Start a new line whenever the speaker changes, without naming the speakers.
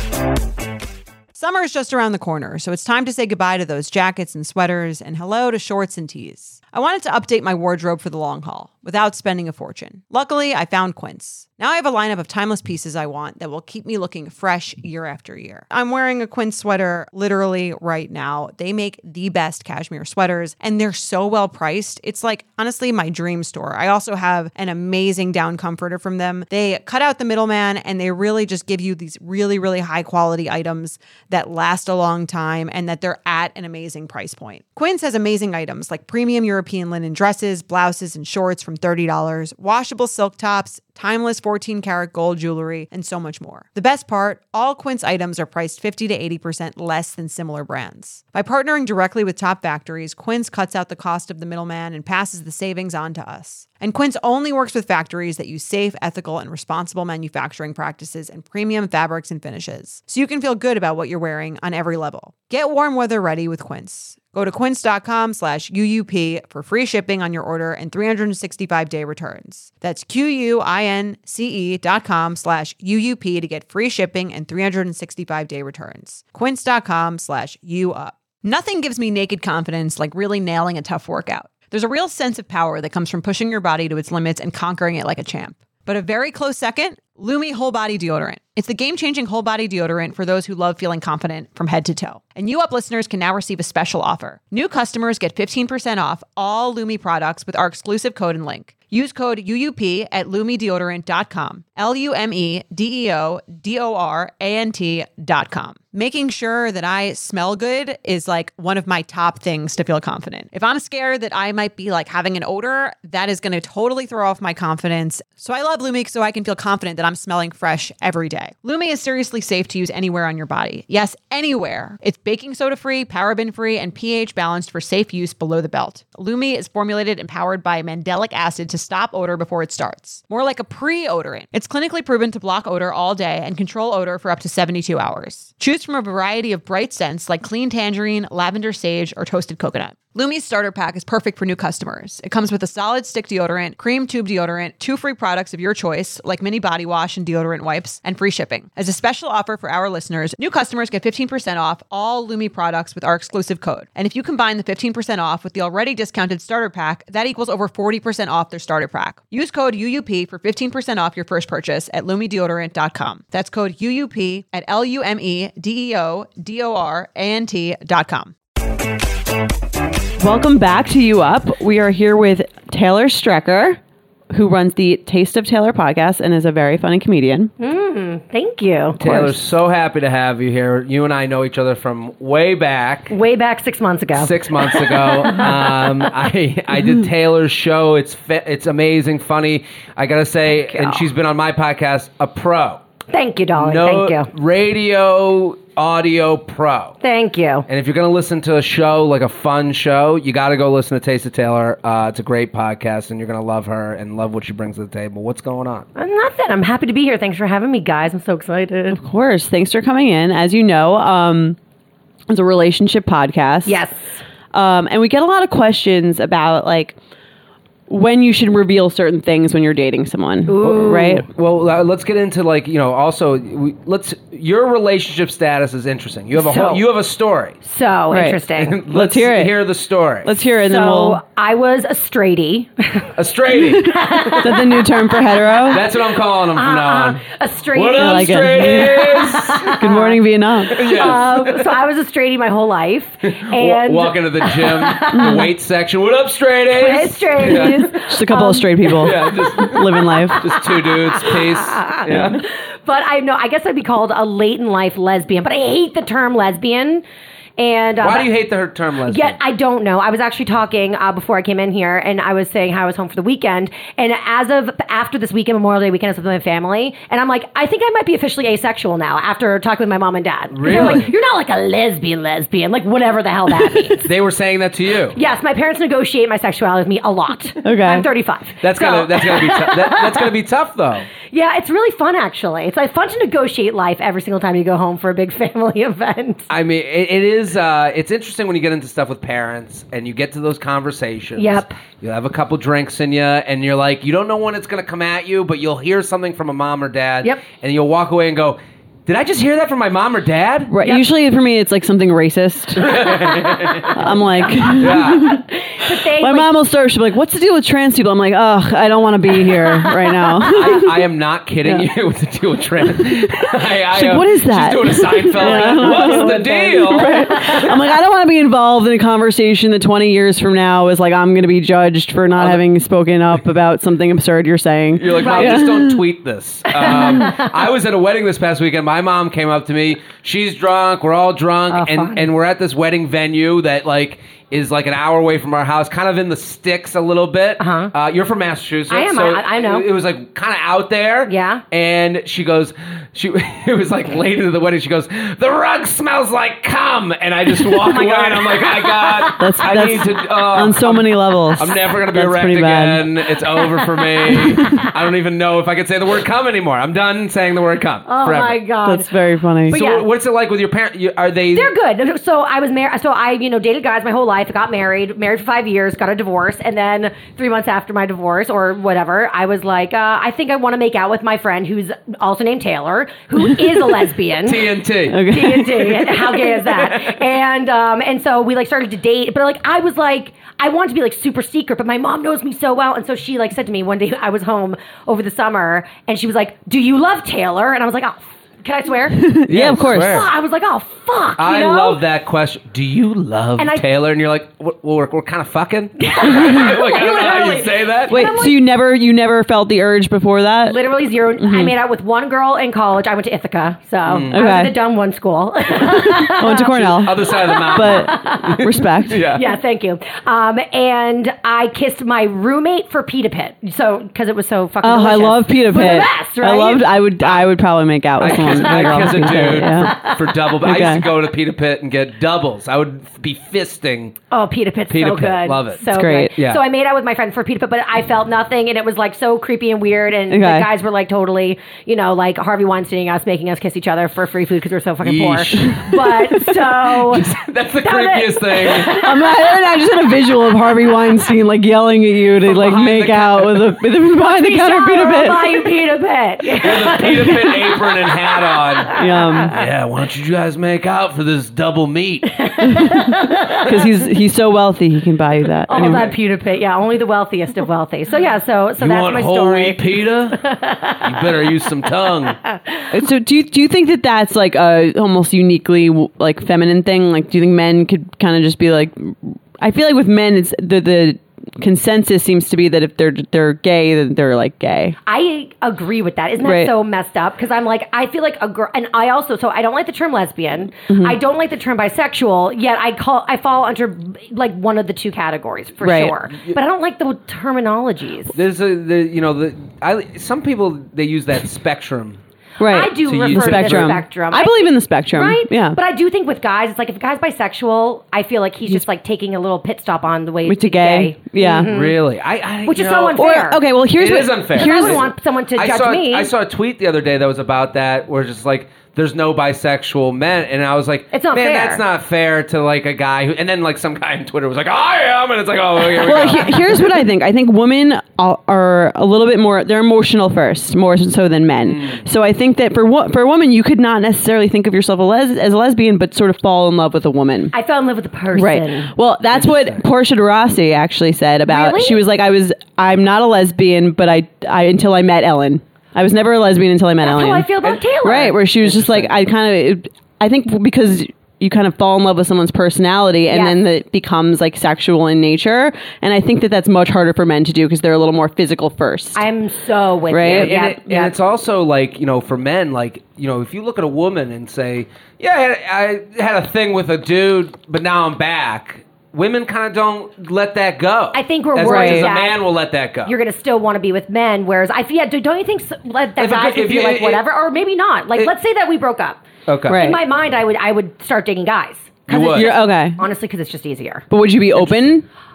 Summer is just around the corner, so it's time to say goodbye to those jackets and sweaters and hello to shorts and tees. I wanted to update my wardrobe for the long haul without spending a fortune. Luckily, I found Quince. Now I have a lineup of timeless pieces I want that will keep me looking fresh year after year. I'm wearing a Quince sweater literally right now. They make the best cashmere sweaters and they're so well priced. It's like honestly my dream store. I also have an amazing down comforter from them. They cut out the middleman and they really just give you these really, really high quality items that last a long time and that they're at an amazing price point. Quince has amazing items like premium European linen dresses, blouses, and shorts from $30, washable silk tops, timeless 14 karat gold jewelry, and so much more. The best part all Quince items are priced 50 to 80% less than similar brands. By partnering directly with top factories, Quince cuts out the cost of the middleman and passes the savings on to us. And Quince only works with factories that use safe, ethical, and responsible manufacturing practices and premium fabrics and finishes. So you can feel good about what you're wearing on every level. Get warm weather ready with Quince. Go to quince.com slash UUP for free shipping on your order and 365 day returns. That's Q-U-I-N-C-E E dot com slash UUP to get free shipping and 365 day returns. Quince.com slash UUP. Nothing gives me naked confidence like really nailing a tough workout. There's a real sense of power that comes from pushing your body to its limits and conquering it like a champ. But a very close second, Lumi Whole Body Deodorant. It's the game changing whole body deodorant for those who love feeling confident from head to toe. And you up listeners can now receive a special offer. New customers get 15% off all Lumi products with our exclusive code and link. Use code UUP at lumideodorant.com. L U M E D E O D O R A N T.com. Making sure that I smell good is like one of my top things to feel confident. If I'm scared that I might be like having an odor, that is going to totally throw off my confidence. So I love Lumi so I can feel confident that I'm smelling fresh every day. Lumi is seriously safe to use anywhere on your body. Yes, anywhere. It's baking soda free, paraben free, and pH balanced for safe use below the belt. Lumi is formulated and powered by mandelic acid to stop odor before it starts. More like a pre-odorant. It's clinically proven to block odor all day and control odor for up to 72 hours. Choose from a variety of bright scents like clean tangerine, lavender sage, or toasted coconut. Lumi's starter pack is perfect for new customers. It comes with a solid stick deodorant, cream tube deodorant, two free products of your choice, like mini body wash and deodorant wipes, and free shipping. As a special offer for our listeners, new customers get 15% off all Lumi products with our exclusive code. And if you combine the 15% off with the already discounted starter pack, that equals over 40% off their starter pack. Use code UUP for 15% off your first purchase at lumideodorant.com. That's code UUP at L U M E D E O D O R A N T.com.
Welcome back to You Up. We are here with Taylor Strecker, who runs the Taste of Taylor podcast and is a very funny comedian.
Thank you.
Taylor, so happy to have you here. You and I know each other from way back.
Way back six months ago.
Six months ago, um, I I did
Mm.
Taylor's show. It's fa- it's amazing, funny. I gotta say, and she's been on my podcast, a pro.
Thank you, darling.
No
Oh, Thank you.
radio audio pro.
Thank you.
And if you're going to listen to a show like a fun show, you got to go listen to Taste of Taylor. Uh, it's a great podcast, and you're going to love her and love what she brings to the table. What's going on?
Uh, Nothing. I'm happy to be here. Thanks for having me, guys. I'm so excited.
Of course. Thanks for coming in. As you know, um, it's a relationship podcast.
Yes.
Um, and we get a lot of questions about like when you should reveal certain things when you're dating someone, right?
Well, uh, let's get into like you know. Also, we, let's your relationship status is interesting. You have a
So-
whole, you have a story.
So
Right.
interesting.
Let's
hear it.
Hear the story.
Let's hear it, and then
so
we'll.
I was a straightie.
a straighty.
Is that the new term for hetero?
That's what I'm calling them from now on.
a
What
straightie.
up,
like it.
straighties?
Good morning, Vietnam.
Um, so I was a straightie my whole life. And
Walking to the gym, the weight section. What up,
Hey,
straighties?
straighties.
Just a couple of straight people
Yeah, just
living life.
Just two dudes, peace. Yeah.
But I know I guess I'd be called a late in life lesbian, but I hate the term lesbian. And um,
Why do you hate the term lesbian?
Yet I don't know. I was actually talking uh, before I came in here, and I was saying how I was home for the weekend, and as of after this weekend, Memorial Day weekend, I was with my family, and I'm like, I think I might be officially asexual now after talking with my mom and dad. And they're
Really?
like, You're not like a lesbian, lesbian, like whatever the hell that means.
they were saying that to you.
yes, my parents negotiate my sexuality with me a lot.
Okay.
I'm 35.
That's
So-
gonna that's gonna be tou- that, that's gonna be tough though.
yeah, it's really fun actually. It's like fun to negotiate life every single time you go home for a big family event.
I mean, it, it is. Uh, it's interesting when you get into stuff with parents and you get to those conversations.
Yep.
You'll have a couple drinks in you, and you're like, you don't know when it's gonna come at you, but you'll hear something from a mom or dad.
Yep.
And you'll walk away and go, "Did I just hear that from my mom or dad?"
Right. Usually for me, it's like something racist. I'm like,
Yeah.
But they,
my
like,
mom will start. She'll be like, "What's the deal with trans people?" I'm like, "Ugh, I don't want to be here right now."
I, I am not kidding
Yeah.
you with the deal with trans. I, I,
She's like,
uh,
"What is that?"
She's doing a Seinfeld. What's the deal?
I'm like, I don't want to be involved in a conversation that 20 years from now is like I'm going to be judged for not having spoken up about something absurd you're saying.
You're like, mom,
Yeah.
just don't tweet this. Um, I was at a wedding this past weekend. My mom came up to me. She's drunk. We're all drunk,
Oh,
and
fun.
and we're at this wedding venue that like is like an hour away from our house, kind of in the sticks a little bit.
Uh-huh.
Uh, you're from Massachusetts.
I am. I- I know.
It, it was like kind of out there.
Yeah.
And she goes, she it was like late into the wedding. She goes, the rug smells like cum, and I just walk away,
Oh God.
and I'm like, I got.
That's-
I
that's
need to. Uh,
on so many levels.
I'm never gonna be
That's
erect
pretty bad.
again. It's over for me. I don't even know if I could say the word "cum" anymore. I'm done saying the word "cum."
oh
forever.
my god.
That's very funny.
But
So
yeah.
what's it like with your parents? Are they?
They're good. So I was married. So I, you know, dated guys my whole life. Got married. Married for five years. Got a divorce, and then three months after my divorce or whatever, I was like, uh, I think I want to make out with my friend who's also named Taylor, who is a lesbian.
TNT.
Okay.
D&D. How gay is that? And um, and so we like started to date, but like I was like I wanted to be like super secret, but my mom knows me so well, and so she like said to me one day I was home over the summer, and she was like, "Do you love Taylor?" And I was like, "Oh, f- can I swear?"
yeah, of course.
swear.
I was like, "Oh, fuck!" You
I
know?
love that question. Do you love
And I-
Taylor? and you're like, "What- well, we're, we're kind of fucking. like, I don't know how you
Literally.
say that.
Wait,
I'm
so
like-
you never you never felt the urge before that?
Literally 0 I made out with one girl in college. I went to Ithaca, so I was
Mm-hmm. Mm. Okay.
at the dumb one school.
I went to Cornell,
Other side of the mountain.
but respect.
Uh, yeah.
yeah, thank you. Um, and I kissed my roommate for Pita Pit, so because it was so fucking.
Oh, I
delicious.
love Peter
We're the
Pitt.
best, right?
I loved. I would. I would probably make out with
I
someone.
kiss, I kiss a dude
Yeah.
for, for double. I used
Okay.
to go to Pita Pit and get doubles. I would be fisting.
Oh, Pita Pit's
Pita
so
Pit.
good.
Love it.
So
It's great.
good.
Yeah.
So I made out with my friend for Pita Pit, but I felt nothing, and it was like so creepy and weird. And the
Okay.
guys were like totally, you know, like Harvey Weinstein us, making us kiss each other for free food because we're so fucking
Yeesh.
poor. But so
That's the
That
creepiest
was
thing.
I'm not, I just had a visual of Harvey Weinstein like yelling at you to like
behind
make
the
out with a with a behind the counter Peter
I'll buy
Pitt.
you Pita Pit.
With a Pita Pit apron and hat on.
Yum,
Yeah, why don't you guys make out for this double meat?
because he's he's so wealthy he can buy you that.
All
Anyway.
that Pita Pit. Yeah, only the wealthiest of wealthy. So yeah, so so
you
that's
want
my
whole
story.
wheat pita? You better use some tongue.
So do you, do you think that that's like a almost uniquely like feminine thing? Like, do you think men could kind of just be like? I feel like with men, it's the the consensus seems to be that if they're they're gay, then they're like gay.
I agree with that. Isn't that
Right.
so messed up? Because I'm like, I feel like a girl, and I also so I don't like the term lesbian.
Mm-hmm.
I don't like the term bisexual. Yet I call I fall under like one of the two categories for
Right.
sure. But I don't like the terminologies.
There's a, the, you know, the, I, some people, they use that spectrum.
Right.
I do
So you-
refer
the
to
spectrum.
the spectrum.
I believe in the spectrum.
Right?
Yeah.
But I do think with guys, it's like if a guy's bisexual, I feel like he's just like taking a little pit stop on the way
With
to
the gay. Yeah.
Mm-hmm.
Really? I, I
Hmm. Which is
you
so
know,
unfair.
Or okay, well here's
It
what
is unfair.
I
Here's,
would want someone to
I
judge
saw,
me.
I saw a tweet the other day that was about that, where just like, there's no bisexual men, and I was like,
It's not
man,
fair."
that's not fair to like a guy who, and then like some guy on Twitter was like, I am, and it's like, oh, here we
well,
go.
he- here's what I think. I think women are, are a little bit more. They're emotional first, more so than men.
Mm.
So I think that for wo- for a woman, you could not necessarily think of yourself a les- as a lesbian, but sort of fall in love with a woman.
I fell in love with the person.
Right. Well, that's what Portia de Rossi actually said about.
Really?
She was like, "I was. I'm not a lesbian, but I. I until I met Ellen. I was never a lesbian until I met
That's
Ellen.
how I feel about Taylor.
Right, where she was just like, I kind of, I think because you kind of fall in love with someone's personality and
Yes.
then it becomes like sexual in nature. And I think that that's much harder for men to do because they're a little more physical first.
I'm so with
Right?
you.
And
Yeah,
and, it,
yeah.
and it's also like you know for men like you know if you look at a woman and say you Yeah, I had, I had a thing with a dude, but now I'm back. Women kind of don't let that go.
I think we're
as
worried
much as a
that
man will let that go.
You're gonna still want to be with men, whereas I yeah, don't you think so, like, that
If a
guys
guy-
would
if
be
you-
like
it-
whatever, or maybe not? Like,
it-
let's say that we broke up.
okay.
Right.
In my mind, I would I would start dating guys. 'Cause
You
it's
would.
just-
You're okay.
Honestly, because it's just easier.
But would you be open